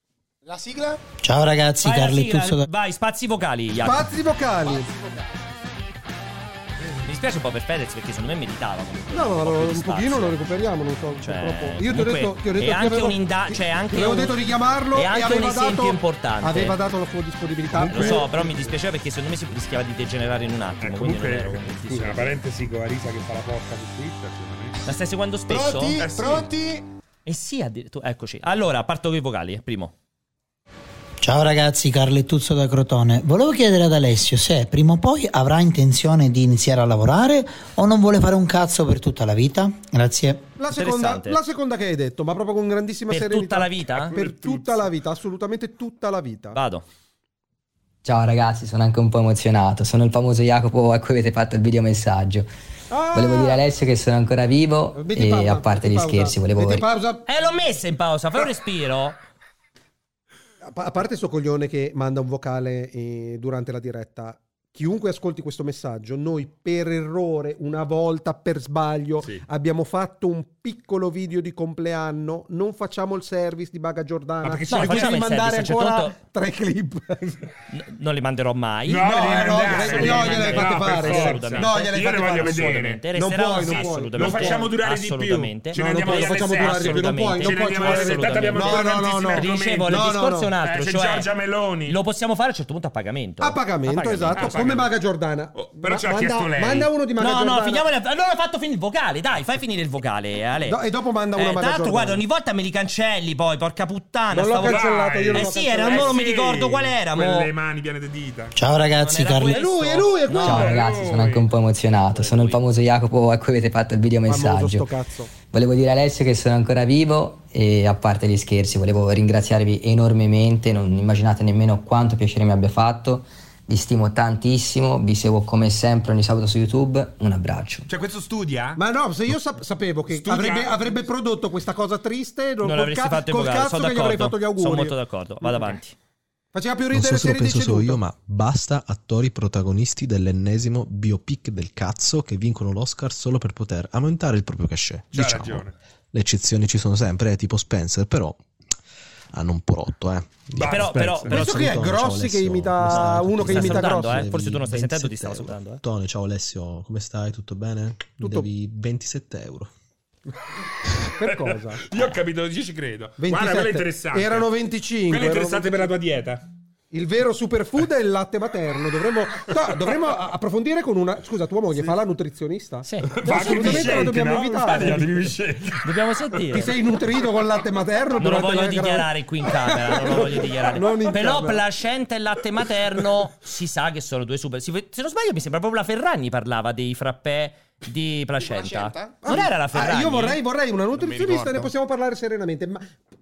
La sigla? Ciao ragazzi, Vai, la Carlettuzzo sigla, da... vai, spazi vocali, Jacopo. Spazi vocali. Mi dispiace un po' per Fedez perché secondo me meritava comunque. No, no, po' più no, di un spazio. pochino lo recuperiamo, non so, Cioè, purtroppo. Io ti ho comunque, detto, ti ho è detto che anche avevo- un'inda- cioè, anche ti avevo un- detto di chiamarlo è e anche aveva un esempio dato, importante. Aveva dato la sua disponibilità. Eh, Lo so, però mi dispiaceva perché secondo me si rischiava di degenerare in un attimo. Eh, quindi non ero comunque, scusa, una convintissimo. parentesi con Arisa che fa la porta su Twitter. secondo me. La stai seguendo spesso? Pronti? Eh sì. Pronti? Eh sì, addirittura. Eccoci. Allora, parto con i vocali. Primo. Ciao ragazzi, Carlettuzzo da Crotone. Volevo chiedere ad Alessio se prima o poi avrà intenzione di iniziare a lavorare o non vuole fare un cazzo per tutta la vita. Grazie. La seconda, Interessante. la seconda che hai detto, ma proprio con grandissima Per serenità. tutta la vita? Per tutta la vita, assolutamente tutta la vita. Vado. Ciao ragazzi, sono anche un po' emozionato. Sono il famoso Jacopo a cui avete fatto il videomessaggio. Ah! Volevo dire a Alessio che sono ancora vivo Metti e pausa, a parte metti gli pausa. scherzi, volevo Metti pausa. Eh, l'ho messa in pausa. Fai un respiro. A pa- a parte sto coglione che manda un vocale eh, durante la diretta. Chiunque ascolti questo messaggio, noi per errore, una volta per sbaglio, Sì. abbiamo fatto un piccolo video di compleanno. Non facciamo il service di Baga Giordana. Ma perché ci ci No, devi facciamo il mandare service, a un ancora certo tre clip. N- non le manderò mai. No, devi eh, no, mandare, gliele- devi no, mandare. gliel'hai fatte per fare, forza. assolutamente. No, gliel'hai Io le fatte voglio fare, vedere. Assolutamente. Non Resterà puoi, così, non puoi. assolutamente. Lo facciamo durare di più. Assolutamente. Ce ne No, non andiamo puoi, alle lo facciamo sette. durare di più, non puoi, Ce non ne puoi, andiamo ci alle vuole sette, sette. abbiamo No, ancora no, no, tantissimi no. argomenti. Dicevo, il No, no, discorso è un no. altro. Eh, c'è cioè, Giorgia Meloni. Lo possiamo fare a un certo punto a pagamento. A pagamento, esatto, A come pagamento. Maga Giordana. Oh, però Ma- ce l'ha manda, chiesto lei. Manda uno di Maga No, Giordana. no, finiamole. Allora ho fatto finire il vocale, dai, fai finire il vocale, Ale. No, e dopo manda una Eh, Maga Tra l'altro, Giordana. guarda, ogni volta me li cancelli poi, porca puttana. Non l'ho stavo- Vai. cancellato, io non Eh l'ho sì, cancellato. era un mo- Eh non mi sì, ricordo qual era, mo. Quelle mani piene di dita. Ciao ragazzi, Non era Carlettuzzo. È lui, è lui, è lui. No, Ciao eh, ragazzi, lui. sono anche un po' emozionato. Sono il famoso Jacopo a cui avete fatto il Famoso sto videomessaggio. cazzo. Volevo dire a Alessio che sono ancora vivo e a parte gli scherzi, volevo ringraziarvi enormemente. Non immaginate nemmeno quanto piacere mi abbia fatto. Vi stimo tantissimo, vi seguo come sempre ogni sabato su YouTube. Un abbraccio. Cioè, questo studia? Ma no, se io sap- sapevo che Studia- avrebbe, avrebbe prodotto questa cosa triste, Non col l'avresti ca- fatto in col vocale, cazzo sono che gli avrei fatto gli d'accordo. auguri. Sono molto d'accordo, vado avanti. Faceva più Non ridere so se lo serie di penso solo seduto. io, ma basta attori protagonisti dell'ennesimo biopic del cazzo che vincono l'Oscar solo per poter aumentare il proprio cachet. C'ha diciamo, ragione. le eccezioni ci sono sempre, eh, tipo Spencer, però hanno un po' rotto, eh. Bah, però- Spencer. però- però- Questo qui è Ciao, Grossi Alessio. che imita- Come stai? uno Tutto che bene? imita Grossi. Devi Forse tu non stai sentendo, ti stavo 27 euro. salutando, eh. Tone, ciao Alessio, come stai? Tutto bene? Mi Tutto- devi 27 euro. Per cosa? Io ho capito, io ci credo. 27. Guarda, quello è interessante. Erano 25, Quello è erano interessante per la tua dieta. Il vero superfood è il latte materno. Dovremmo, no, dovremmo a- approfondire con una. Scusa, tua moglie fa la nutrizionista? Sì. Ma Assolutamente che la vicente, dobbiamo no? invitare. Infatti, devi vicente. Dobbiamo Ti sentire. sei nutrito col latte materno? Non lo durante voglio la- dichiarare qui in camera, non lo voglio dichiarare. Non in Però camera. placenta e latte materno si sa che sono due super. si- Se non sbaglio, mi sembra proprio la Ferragni parlava dei frappè di placenta. placenta? Non era la Ah, Ferragni. io vorrei, vorrei una nutrizionista, ricordo. ne possiamo parlare serenamente. Ma